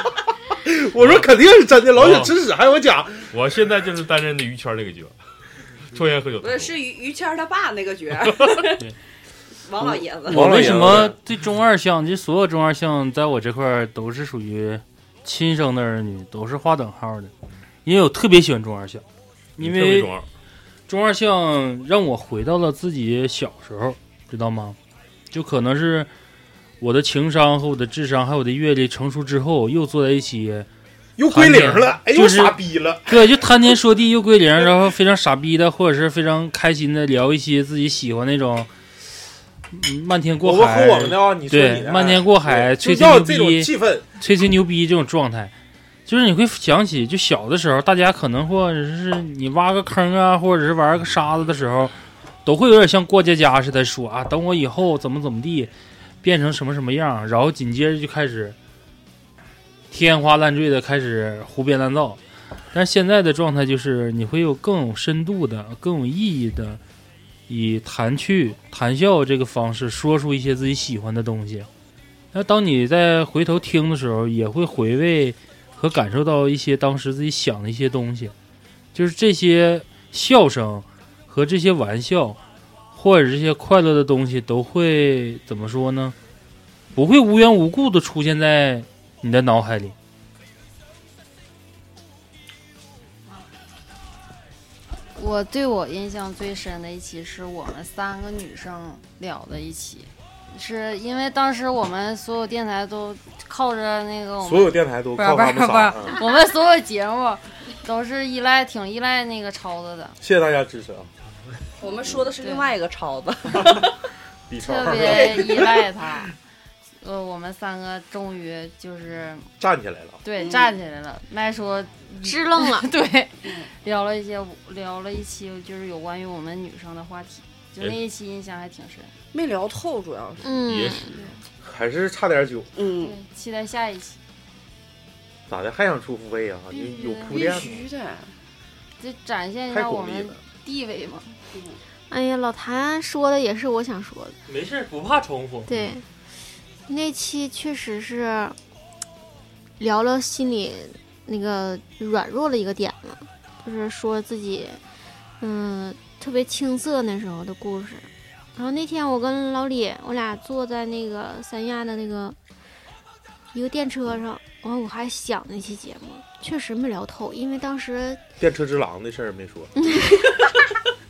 我说肯定是真的，老雪吃屎还有假。哦我现在就是担任的于谦那个角，抽烟喝酒不。是是于于谦儿他爸那个角儿，王老爷 子。我为什么对中二项，这所有中二项在我这块儿都是属于亲生的儿女，都是划等号的，因为我特别喜欢中二项，因你特别为中二中二项让我回到了自己小时候，知道吗？就可能是我的情商和我的智商还有我的阅历成熟之后，又坐在一起，又归零了哎又就是傻逼了对，就谈天说地又归零，然后非常傻逼的，或者是非常开心的聊一些自己喜欢那种。嗯漫天过我海，和我们的啊你说对你的漫天过海，吹对就吹要牛这种逼，气氛吹吹牛逼这种状态，就是你会想起，就小的时候，大家可能或者是你挖个坑啊，或者是玩个沙子的时候，都会有点像过家家似的说啊，等我以后怎么怎么地，变成什么什么样，然后紧接着就开始天花乱坠的开始胡编乱造。但是现在的状态就是，你会有更有深度的、更有意义的，以谈趣、谈笑这个方式说出一些自己喜欢的东西。那当你在回头听的时候，也会回味和感受到一些当时自己想的一些东西，就是这些笑声和这些玩笑，或者这些快乐的东西，都会怎么说呢？不会无缘无故的出现在你的脑海里。我对我印象最深的一期是我们三个女生聊的一期，是因为当时我们所有电台都靠着那个我们所有电台都不是靠不他是们不是仨。嗯，我们所有节目都是依赖挺依赖那个超子的，谢谢大家支持啊，我们说的是另外一个超 子，李超特 别依赖他。 呃，我们三个终于就是站起来了。对，站起来了。麦说嗯 支棱了 对，聊了一些，聊了一期就是有关于我们女生的话题，就哎那一期印象还挺深。没聊透，主要是。嗯，还是差点酒，嗯，期待下一期。咋的还想出付费啊？嗯你有铺垫吗？须的，就展现一太下我功利们了地位嘛。嗯哎呀，老谭说的也是我想说的。没事，不怕重复。对，那期确实是聊了心里那个软弱的一个点了，就是说自己嗯特别青涩那时候的故事。然后那天我跟老李，我俩坐在那个三亚的那个一个电车上，完我还想那期节目，确实没聊透，因为当时电车之狼的事儿没说，